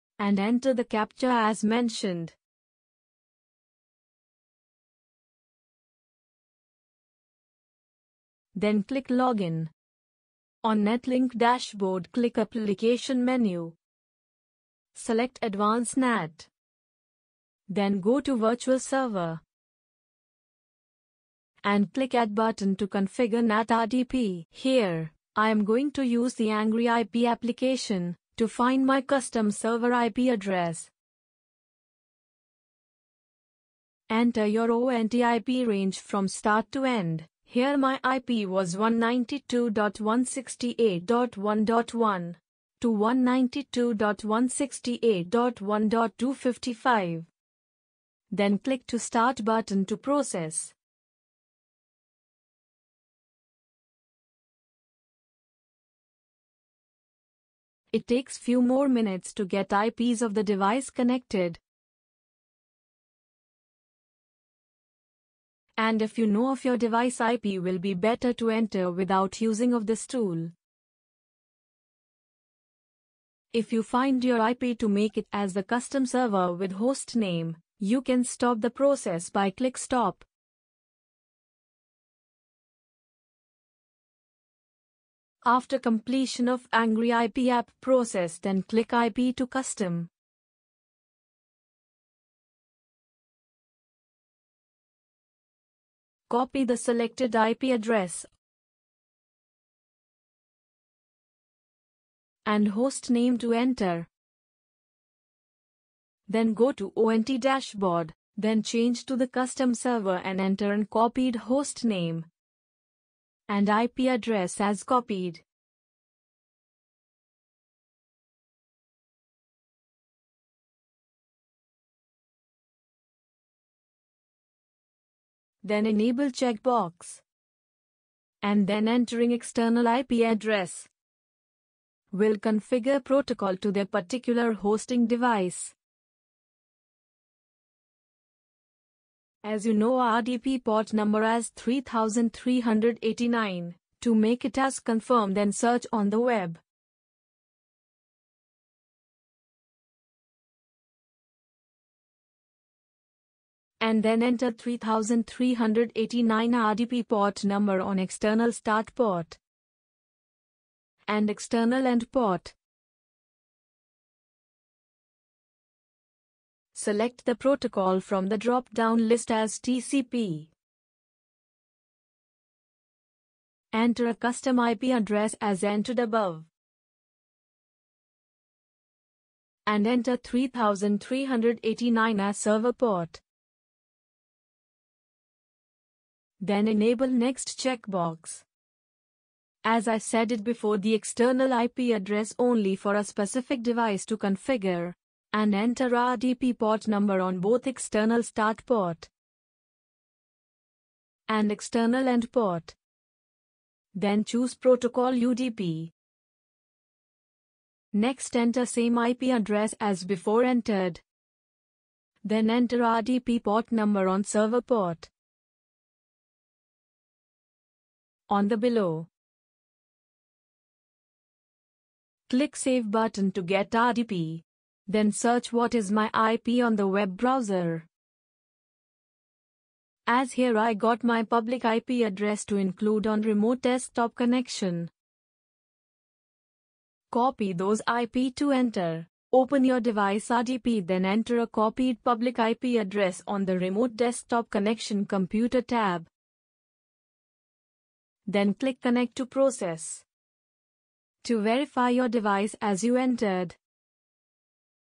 and enter the captcha as mentioned. Then click Login. On Netlink dashboard click Application menu. Select Advanced NAT. Then go to Virtual Server. And click Add button to configure NAT RDP. Here, I am going to use the Angry IP application to find my custom server IP address. Enter your ONT IP range from start to end. Here my IP was 192.168.1.1 to 192.168.1.255. Then click to Start button to process. It takes few more minutes to get IPs of the device connected. And if you know of your device IP will be better to enter without using of this tool. If you find your IP to make it as the custom server with host name, you can stop the process by click stop. After completion of Angry IP app process then click IP to custom. Copy the selected IP address and host name to enter. Then go to ONT dashboard, then change to the custom server and enter an copied host name and IP address as copied. Then enable checkbox. And then entering external IP address will configure protocol to their particular hosting device. As you know RDP port number as 3389. To make it as confirmed then search on the web. And then enter 3389 RDP port number on external start port and external end port. Select the protocol from the drop-down list as TCP. Enter a custom IP address as entered above. And enter 3389 as server port. Then enable next checkbox. As I said it before the external IP address only for a specific device to configure and enter RDP port number on both external start port and external end port. Then choose protocol UDP. Next enter same IP address as before entered. Then enter RDP port number on server port. On the below. Click Save button to get RDP. Then search what is my IP on the web browser. As here I got my public IP address to include on remote desktop connection. Copy those IP to enter. Open your device RDP then enter a copied public IP address on the remote desktop connection computer tab. Then click Connect to process. To verify your device as you entered,